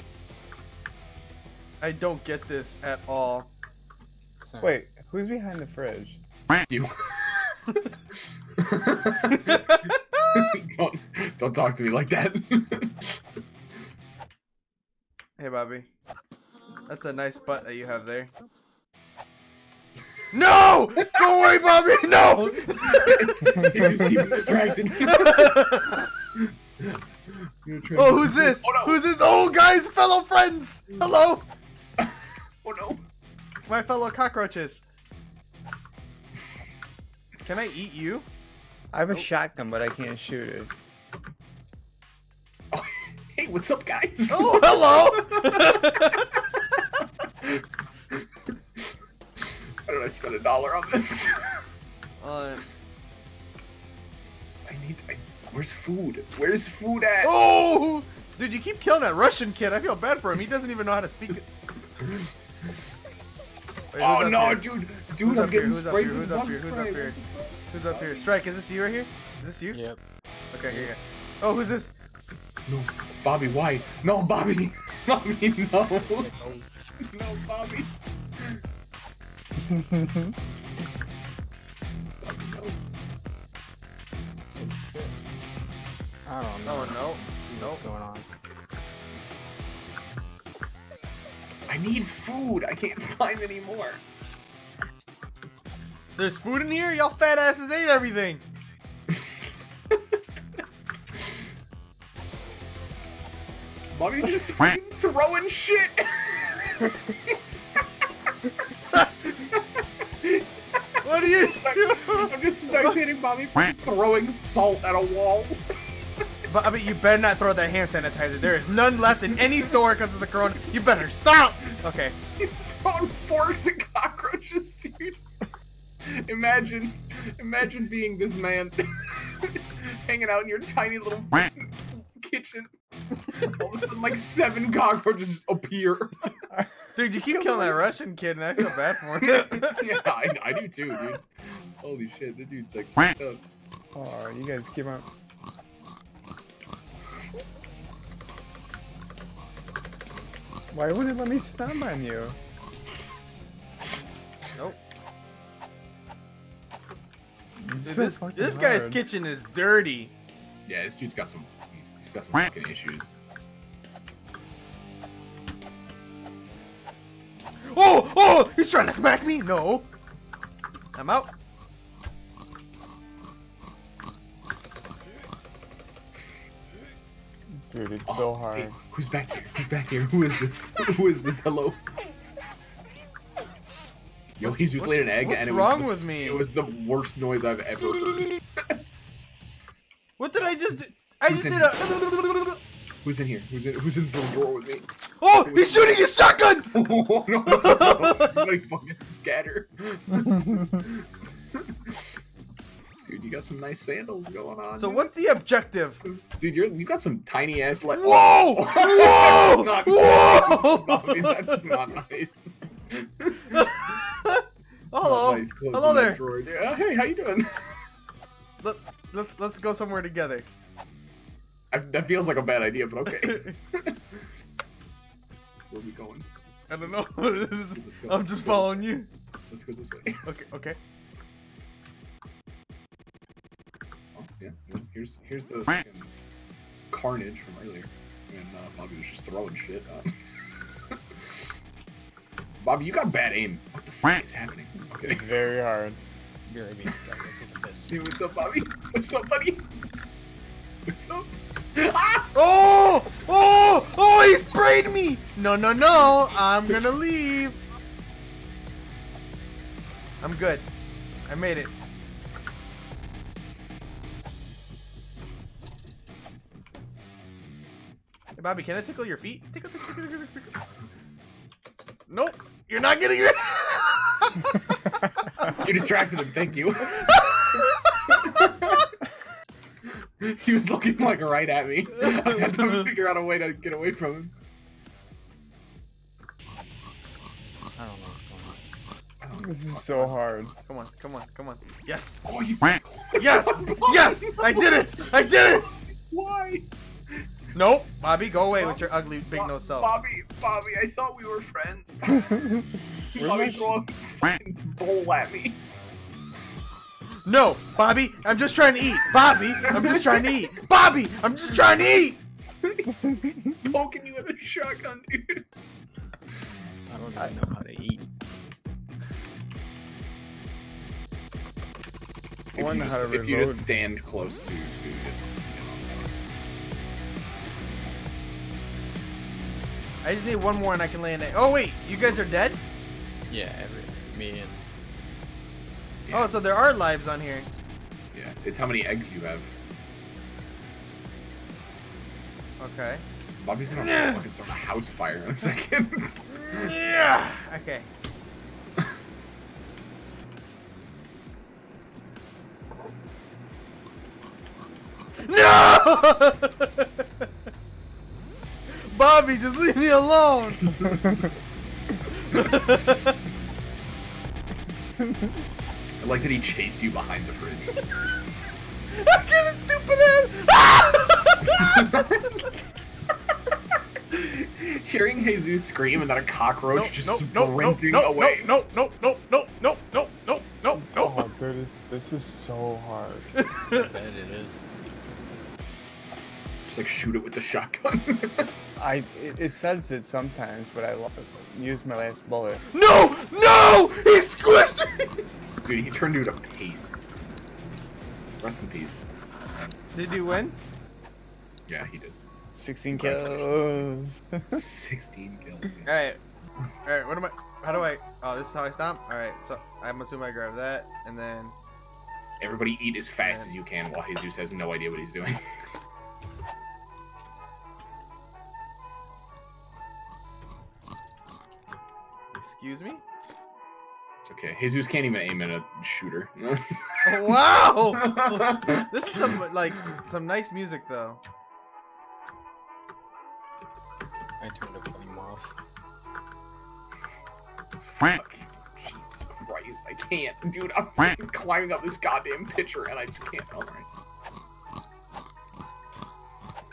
I don't get this at all. Sorry. Wait, who's behind the fridge? You. don't don't talk to me like that. Hey, Bobby. That's a nice butt that you have there. No! Go away, Bobby! No! you just distracted. Oh, who's this? Oh no! Who's this? Oh, guys, fellow friends! Hello! Oh no! My fellow cockroaches. Can I eat you? I have a shotgun, but I can't shoot it. Oh, hey, what's up, guys? Oh, hello! Why did I spend a dollar on this? Uh, I need. I, where's food? Where's food at? oh! Dude, you keep killing that Russian kid. I feel bad for him. He doesn't even know how to speak. Wait, oh no, here? dude! Dude, Who's I'm up here? getting Who's up sprayed here? with Who's up here? Who's up here? Who's up here? Strike, is this you right here? Is this you? Yep. Okay, okay, okay. Oh, who's this? No, Bobby, why? No, Bobby! Bobby, no! No, Bobby! Bobby. I don't know. Oh, no. See what's going on. I need food. I can't find any more. There's food in here? Y'all fat asses ate everything. Bobby just fucking throwing shit. what are you I'm just spectating Bobby throwing salt at a wall. but I mean, you better not throw that hand sanitizer. There is none left in any store because of the corona. You better stop. Okay. He's throwing forks at cockroaches, dude. Imagine, imagine being this man, hanging out in your tiny little kitchen. All of a sudden, like seven cockroaches appear. Dude, you keep killing that Russian kid, and I feel bad for him. yeah, I, I do too, dude. Holy shit, the dude's like. fucked up. Oh, you guys keep on. Why wouldn't it let me stomp on you? So this this guy's hard. kitchen is dirty. Yeah, this dude's got some. He's, he's got some fucking issues. Oh, oh, he's trying to smack me. No. I'm out. Dude, it's Oh, so hey, hard. who's back here? Who's back here? Who is this? Who is this? Hello. Yo, he's just What's- laid an egg, and it was wrong the- with me? It was the worst noise I've ever heard. What did I just do? I Who's just did a. Who's in here? Who's in? Who's in this little door with me? Oh, he's shooting his shotgun. Oh no! no, no. Everybody fucking scatter. Dude, you got some nice sandals going on. So dude. what's the objective? Dude, you're you got some tiny ass like. Whoa! Oh, Whoa! Whoa! Bobby, that's not nice. Hello. Nice. Hello there. drawer. Yeah, hey, how you doing? Let, let's let's go somewhere together. I, that feels like a bad idea, but okay. Where are we going? I don't know. I'm just following you. Let's go this way. Okay, okay. Oh, yeah. Here's here's the carnage from earlier, and uh, Bobby was just throwing shit. Bobby, you got bad aim. What the fuck is happening? Okay. It's very hard. Here, I mean, I took a piss. Dude, what's up, Bobby? What's up, buddy? What's up? Ah! Oh! Oh! Oh! He sprayed me! No, no, no! I'm gonna leave. I'm good. I made it. Hey, Bobby, can I tickle your feet? Tickle, tickle, tickle, tickle, tickle. Nope. You're not getting it. You distracted him. Thank you. he was looking like right at me. I had to figure out a way to get away from him. I don't know what's going on. I don't know. This is so hard. come on, come on, come on. Yes. Oh, you. Yes! Yes! I did it! I did it! Why? Nope. Bobby, go away with your ugly big Bo- nose self. Bobby, Bobby, I thought we were friends. Bobby, my- throw a fucking bowl at me. No, Bobby, I'm just trying to eat. Bobby, I'm just trying to eat. Bobby, I'm just trying to eat. Poking you with a shotgun, dude. I don't even know how to eat. I wonder if you, how just, to if you just stand close to food, I just need one more and I can land it. Oh wait, you guys are dead? Yeah, every, me and Yeah. Oh, so there are lives on here. yeah, it's how many eggs you have. Okay. Bobby's gonna fucking start a house fire in a second. Yeah. Okay. No! Bobby, just leave me alone. I like that he chased you behind the fridge. I get a stupid ass. Hearing Jesus scream and then a cockroach nope, just nope, sprinting nope, nope, away. Nope, nope, nope, nope, nope, nope, nope, nope. Oh, dude, this is so hard. I bet it is. Just like shoot it with the shotgun. I it, it says it sometimes, but I lo- used my last bullet. No! No! He squished me! Dude, he turned you to paste. Rest in peace. Did you win? Yeah, he did. 16 kills. 16 kills. dude. Alright. Alright, what am I. How do I. Oh, this is how I stomp? Alright, so I'm assuming I grab that, and then. Everybody eat as fast as you can while Jesus has no idea what he's doing. Excuse me? It's okay. Jesus can't even aim at a shooter. wow! This is some, like, some nice music, though. I turned the flame off. Fuck. Jesus Christ, I can't. Dude, I'm fucking climbing up this goddamn pitcher and I just can't. Alright.